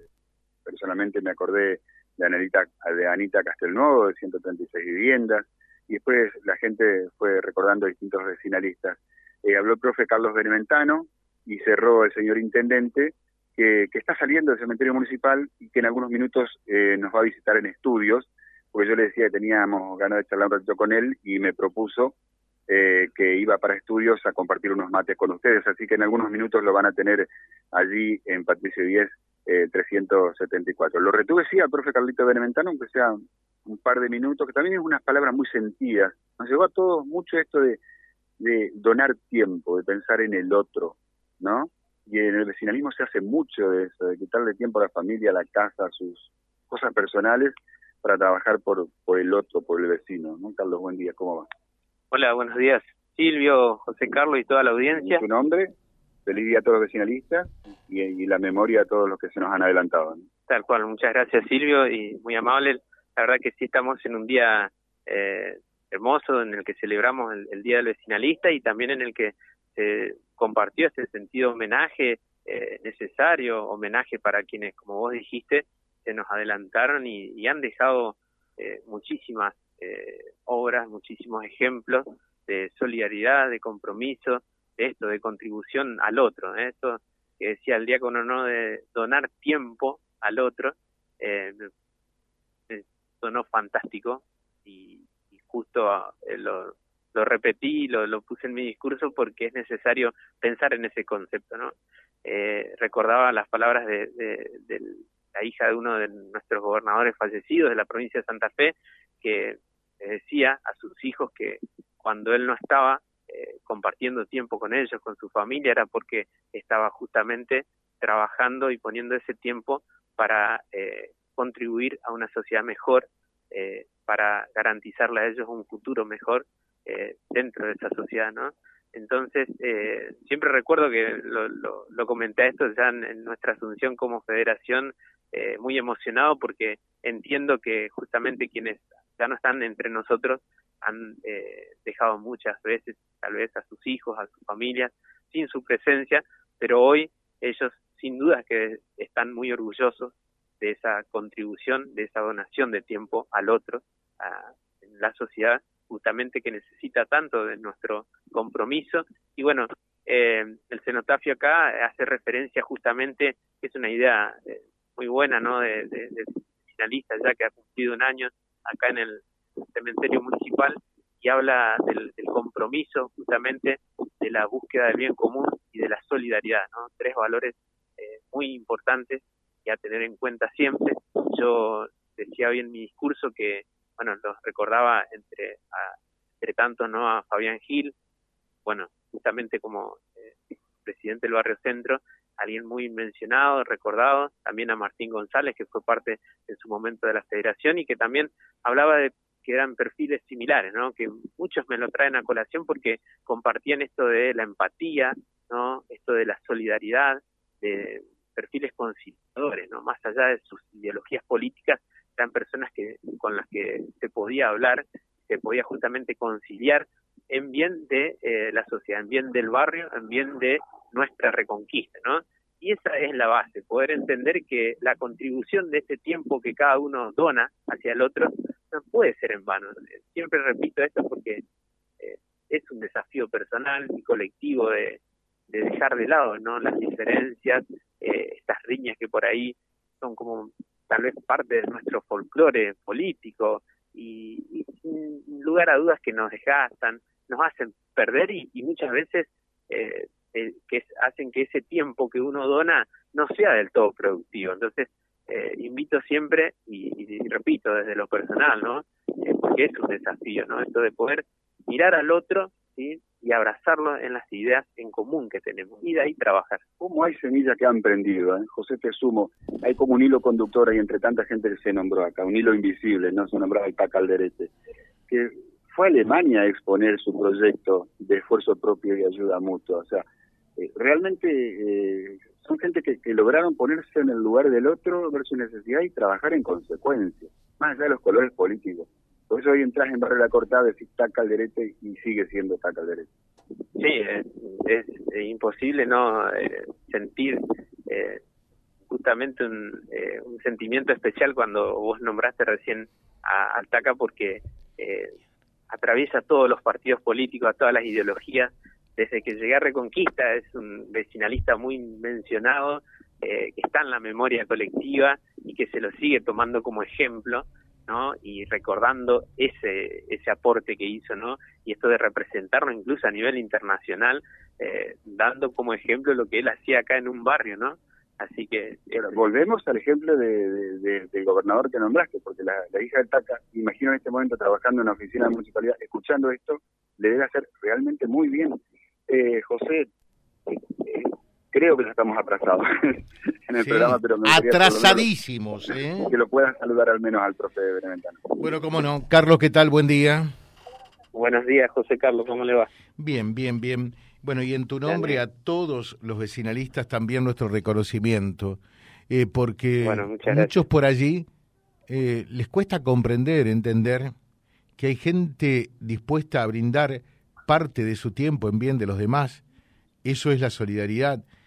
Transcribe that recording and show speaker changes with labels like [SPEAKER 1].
[SPEAKER 1] Personalmente me acordé de Anita, de Anita Castelnuovo, de 136 viviendas, y después la gente fue recordando distintos vecinalistas. Eh, habló el profe Carlos Benementano y cerró el señor intendente, que, está saliendo del cementerio municipal y que en algunos minutos eh, nos va a visitar en estudios, porque yo le decía que teníamos ganas de charlar un ratito con él y me propuso eh, que iba para estudios a compartir unos mates con ustedes, así que en algunos minutos lo van a tener allí en Patricio 10 374. Lo retuve, sí, al profe Carlito Benementano, aunque sea un par de minutos, que también es unas palabras muy sentidas. Nos llevó a todos mucho esto de, de donar tiempo, de pensar en el otro, ¿no? Y en el vecinalismo se hace mucho de eso, de quitarle tiempo a la familia, a la casa, a sus cosas personales para trabajar por, por el otro, por el vecino. ¿no? Carlos, buen día, ¿cómo va?
[SPEAKER 2] Hola, buenos días. Silvio, José Carlos y toda la audiencia.
[SPEAKER 1] ¿Tu nombre? Feliz día a todos los vecinalistas y, la memoria a todos los que se nos han adelantado.
[SPEAKER 2] Tal cual, muchas gracias Silvio y muy amable la verdad que sí estamos en un día eh, hermoso en el que celebramos el, Día del Vecinalista y también en el que se compartió este sentido homenaje eh, necesario, homenaje para quienes, como vos dijiste, se nos adelantaron y, han dejado eh, muchísimas obras, muchísimos ejemplos de solidaridad, de compromiso, de esto, de contribución al otro. Esto que decía el diácono, ¿no? De donar tiempo al otro. Eh, sonó fantástico y, justo eh, lo, lo repetí, lo, lo puse en mi discurso porque es necesario pensar en ese concepto, ¿no? Eh, recordaba las palabras de, de, la hija de uno de nuestros gobernadores fallecidos de la provincia de Santa Fe, que decía a sus hijos que cuando él no estaba eh, compartiendo tiempo con ellos, con su familia, era porque estaba justamente trabajando y poniendo ese tiempo para eh, contribuir a una sociedad mejor eh, para garantizarle a ellos un futuro mejor eh, dentro de esa sociedad, ¿no? Entonces, eh, siempre recuerdo que lo, lo, lo comenté esto ya en, nuestra asunción como federación, eh, muy emocionado porque entiendo que justamente quienes ya no están entre nosotros han eh, dejado muchas veces, tal vez a sus hijos, a sus familias, sin su presencia, pero hoy ellos sin duda que están muy orgullosos de esa contribución, de esa donación de tiempo al otro, a, en la sociedad justamente que necesita tanto de nuestro compromiso. Y bueno, eh, el cenotafio acá hace referencia justamente, es una idea eh, muy buena, ¿no? De, de, finalista ya que ha cumplido un año acá en el cementerio municipal y habla del, del, compromiso justamente de la búsqueda del bien común y de la solidaridad, ¿no? Tres valores eh, muy importantes y a tener en cuenta siempre. Yo decía hoy en mi discurso que, bueno, los recordaba entre, entre tanto, ¿no? A Fabián Gil, bueno, justamente como eh, presidente del Barrio Centro, alguien muy mencionado, recordado, también a Martín González, que fue parte en su momento de la federación y que también hablaba de que eran perfiles similares, ¿no? Que muchos me lo traen a colación porque compartían esto de la empatía, ¿no? Esto de la solidaridad, de perfiles conciliadores, ¿no? Más allá de sus ideologías políticas, eran personas que con las que se podía hablar, se podía justamente conciliar en bien de eh, la sociedad, en bien del barrio, en bien de nuestra reconquista, ¿no? Y esa es la base, poder entender que la contribución de ese tiempo que cada uno dona hacia el otro no puede ser en vano. Siempre repito esto porque eh, es un desafío personal y colectivo de, de dejar de lado no las diferencias, eh, estas riñas que por ahí son como tal vez parte de nuestro folclore político y, sin lugar a dudas que nos desgastan, nos hacen perder y, muchas veces eh, eh, que hacen que ese tiempo que uno dona no sea del todo productivo. Entonces, eh, invito siempre, y, y, repito desde lo personal, ¿no? porque es un desafío, ¿no? Esto de poder mirar al otro, ¿sí? y abrazarlo en las ideas en común que tenemos y de ahí trabajar.
[SPEAKER 1] ¿Cómo hay semillas que han prendido? Eh? José, te sumo, hay como un hilo conductor ahí entre tanta gente que se nombró acá, un hilo invisible, no se nombraba el Calderete, que fue Alemania a exponer su proyecto de esfuerzo propio y ayuda mutua. O sea, eh, realmente eh, son gente que, lograron ponerse en el lugar del otro, ver su necesidad y trabajar en consecuencia, más allá de los colores políticos. Por eso hoy entras en Barrio La Cortada, decís taca al derecho y sigue siendo taca al derecho.
[SPEAKER 2] Sí, es, imposible no eh, sentir justamente un, un, sentimiento especial cuando vos nombraste recién a, Taca porque atraviesa todos los partidos políticos, a todas las ideologías. Desde que llegué a Reconquista es un vecinalista muy mencionado, eh, que está en la memoria colectiva y que se lo sigue tomando como ejemplo, ¿no? Y recordando ese ese aporte que hizo, ¿no? Y esto de representarlo incluso a nivel internacional, eh, dando como ejemplo lo que él hacía acá en un barrio, ¿no? Así que...
[SPEAKER 1] volvemos al ejemplo de, del gobernador que nombraste, porque la, hija de Taca, imagino en este momento trabajando en una oficina de municipalidad, escuchando esto, le debe hacer realmente muy bien. Eh, José, eh, creo que ya estamos atrasados en el programa, pero me
[SPEAKER 3] Atrasadísimos, ¿eh?
[SPEAKER 1] Que lo puedan saludar al menos al profe Beneventano.
[SPEAKER 3] Bueno, cómo no. Carlos, ¿qué tal? Buen día.
[SPEAKER 2] Buenos días, José Carlos, ¿cómo le va?
[SPEAKER 3] Bien, bien, bien. Bueno, y en tu nombre a todos los vecinalistas también nuestro reconocimiento, eh, porque muchos por allí eh, les cuesta comprender, entender que hay gente dispuesta a brindar parte de su tiempo en bien de los demás. Eso es la solidaridad,